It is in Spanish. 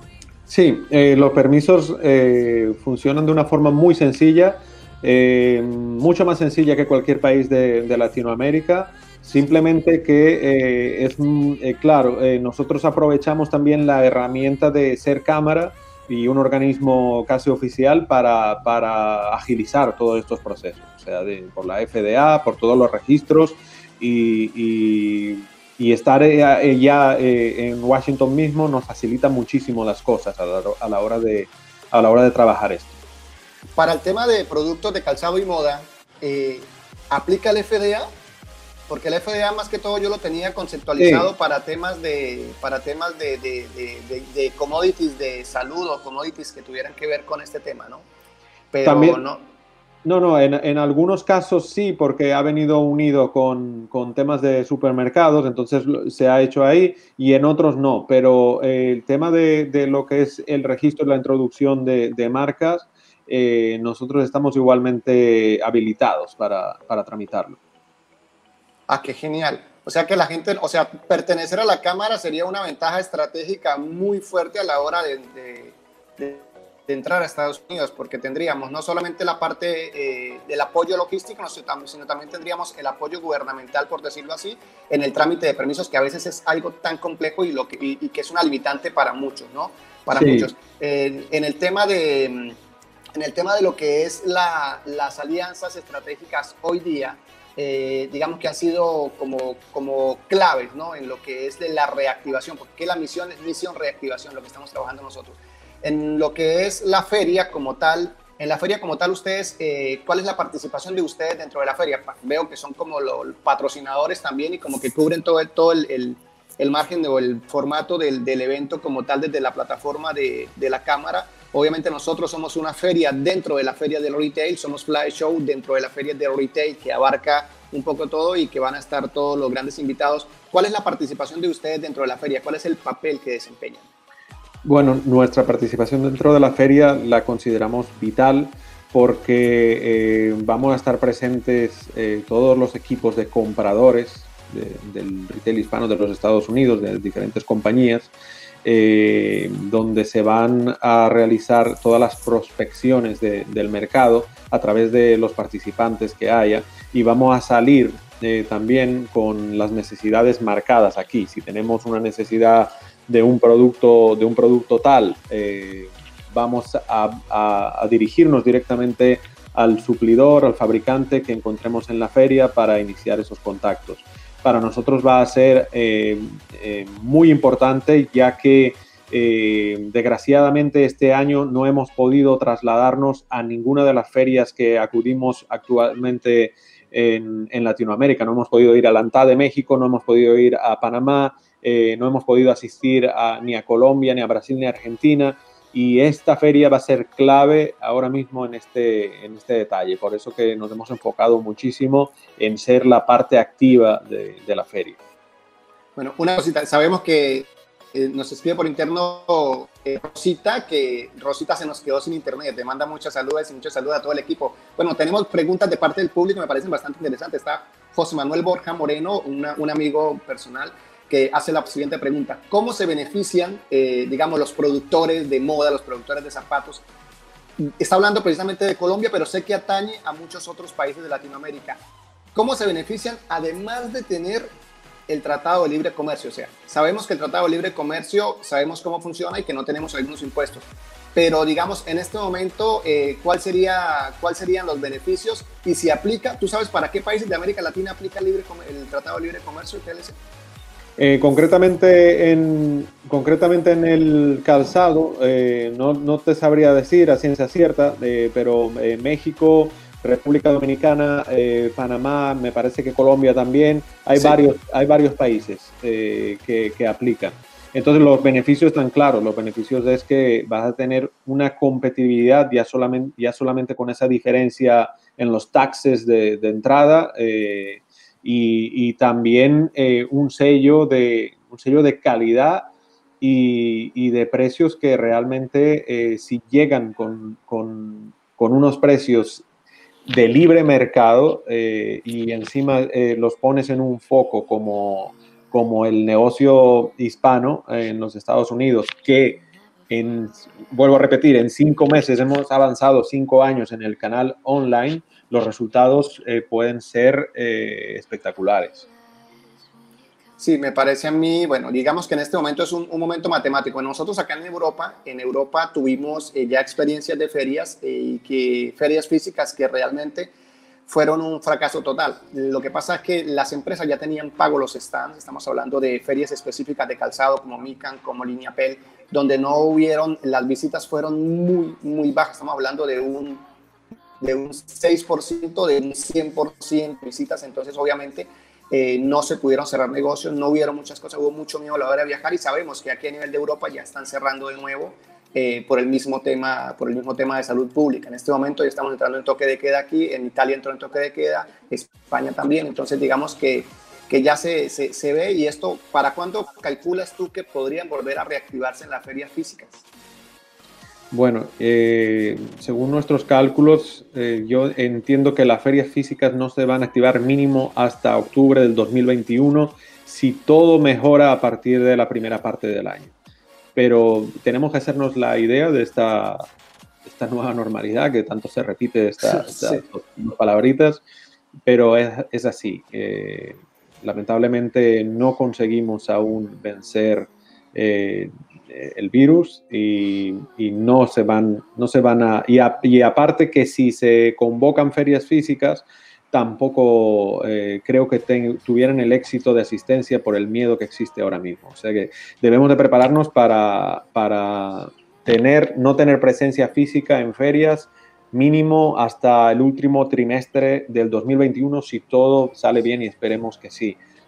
Sí, eh, los permisos eh, funcionan de una forma muy sencilla, eh, mucho más sencilla que cualquier país de, de Latinoamérica. Simplemente que es claro, nosotros aprovechamos también la herramienta de ser cámara y un organismo casi oficial para, para agilizar todos estos procesos, o sea, por la FDA, por todos los registros y, estar eh, ya eh, en Washington mismo nos facilita muchísimo las cosas a la, hora de, a la hora de trabajar esto. Para el tema de productos de calzado y moda, eh, ¿aplica el FDA? Porque el FDA más que todo yo lo tenía conceptualizado para temas de para temas de, de, de, commodities de salud o commodities que tuvieran que ver con este tema, ¿no? Pero También, no. No, no, en, en, algunos casos sí, porque ha venido unido con, con, temas de supermercados, entonces se ha hecho ahí, y en otros no, pero eh, el tema de, de, lo que es el registro y la introducción de, de marcas, eh, nosotros estamos igualmente habilitados para, para tramitarlo. Ah, qué genial. O sea que la gente, o sea, pertenecer a la Cámara sería una ventaja estratégica muy fuerte a la hora de, entrar a Estados Unidos, porque tendríamos no solamente la parte eh, del apoyo logístico, sino también tendríamos el apoyo gubernamental, por decirlo así, en el trámite de permisos, que a veces es algo tan complejo y, lo que, y, que es una limitante para muchos, ¿no? Para muchos. en el tema de en el tema de lo que es la, las alianzas estratégicas hoy día, eh, digamos que han sido como, como claves ¿no? en lo que es de la reactivación, porque la misión es misión reactivación, lo que estamos trabajando nosotros. En lo que es la feria como tal, en la feria como tal, ustedes, eh, ¿cuál es la participación de ustedes dentro de la feria? Veo que son como los patrocinadores también y como que cubren todo, el, todo el, el, margen o el formato del, del, evento como tal desde la plataforma de, de la cámara. Obviamente nosotros somos una feria dentro de la feria del retail, somos Fly Show dentro de la feria del retail que abarca un poco todo y que van a estar todos los grandes invitados. ¿Cuál es la participación de ustedes dentro de la feria? ¿Cuál es el papel que desempeñan? Bueno, nuestra participación dentro de la feria la consideramos vital porque eh, vamos a estar presentes eh, todos los equipos de compradores del retail hispano de los Estados Unidos, de diferentes compañías, eh, donde se van a realizar todas las prospecciones del mercado a través de los participantes que haya y vamos a salir eh, también con las necesidades marcadas aquí. Si tenemos una necesidad de un producto, de un producto tal, eh, vamos a, dirigirnos directamente al suplidor, al fabricante que encontremos en la feria para iniciar esos contactos. Para nosotros va a ser eh, muy importante ya que desgraciadamente este año no hemos podido trasladarnos a ninguna de las ferias que acudimos actualmente en, Latinoamérica. No hemos podido ir a la ANTA de México, no hemos podido ir a Panamá, eh, no hemos podido asistir ni a Colombia, ni a Brasil, ni a Argentina. Y esta feria va a ser clave ahora mismo en este, en este detalle. Por eso que nos hemos enfocado muchísimo en ser la parte activa de, la feria. Bueno, una cosita, sabemos que eh, nos escribe por interno eh, Rosita, que Rosita se nos quedó sin internet. Te manda muchas saludos y muchos saludos a todo el equipo. Bueno, tenemos preguntas de parte del público, me parecen bastante interesantes. Está José Manuel Borja Moreno, un amigo personal, que hace la siguiente pregunta. ¿Cómo se benefician, eh, digamos, los productores de moda, los productores de zapatos? Está hablando precisamente de Colombia, pero sé que atañe a muchos otros países de Latinoamérica. ¿Cómo se benefician, además de tener el Tratado de Libre Comercio. O sea, sabemos que el Tratado de Libre Comercio, sabemos cómo funciona y que no tenemos algunos impuestos. Pero digamos, en este momento, eh, ¿cuál sería, ¿cuáles serían los beneficios? Y si aplica, ¿tú sabes para qué países de América Latina aplica el, libre, el Tratado de Libre Comercio, TLC? Eh, concretamente, en, concretamente en el calzado, eh, no, no, te sabría decir a ciencia cierta, pero México, República Dominicana, eh, Panamá, me parece que Colombia también, hay, varios, hay varios países eh, que, aplican. Entonces los beneficios están claros, los beneficios es que vas a tener una competitividad ya solamente, ya solamente con esa diferencia en los taxes de, entrada eh, y, también un, sello de, un sello de calidad y, de precios que realmente si llegan con, con, con unos precios de libre mercado eh, y encima eh, los pones en un foco como, como el negocio hispano en los Estados Unidos, que en, vuelvo a repetir, en cinco meses hemos avanzado cinco años en el canal online, los resultados eh, pueden ser espectaculares. Sí, me parece a mí, bueno, digamos que en este momento es un, momento matemático. Nosotros acá en Europa, en Europa tuvimos eh, ya experiencias de ferias, eh, que, ferias físicas que realmente fueron un fracaso total. Lo que pasa es que las empresas ya tenían pago los stands, estamos hablando de ferias específicas de calzado como Mican, como Pel, donde no hubieron, las visitas fueron muy, muy bajas, estamos hablando de un, de un 6%, de un 100% visitas, entonces obviamente eh, no se pudieron cerrar negocios, no hubieron muchas cosas, hubo mucho miedo a la hora de viajar y sabemos que aquí a nivel de Europa ya están cerrando de nuevo eh, por, el mismo tema, por el mismo tema de salud pública. En este momento ya estamos entrando en toque de queda aquí, en Italia entró en toque de queda, España también, entonces digamos que, que ya se, se, se ve y esto, ¿para cuándo calculas tú que podrían volver a reactivarse en las ferias físicas? Bueno, eh, según nuestros cálculos, eh, yo entiendo que las ferias físicas no se van a activar mínimo hasta octubre del 2021 si todo mejora a partir de la primera parte del año. Pero tenemos que hacernos la idea de esta, esta nueva normalidad que tanto se repite estas, palabritas, pero es, es así. Eh, lamentablemente no conseguimos aún vencer el virus y, no se van, no se van a, y, aparte que si se convocan ferias físicas, tampoco eh, creo que tuvieran el éxito de asistencia por el miedo que existe ahora mismo. O sea que debemos de prepararnos para, para tener, no tener presencia física en ferias mínimo hasta el último trimestre del 2021 si todo sale bien y esperemos que sí.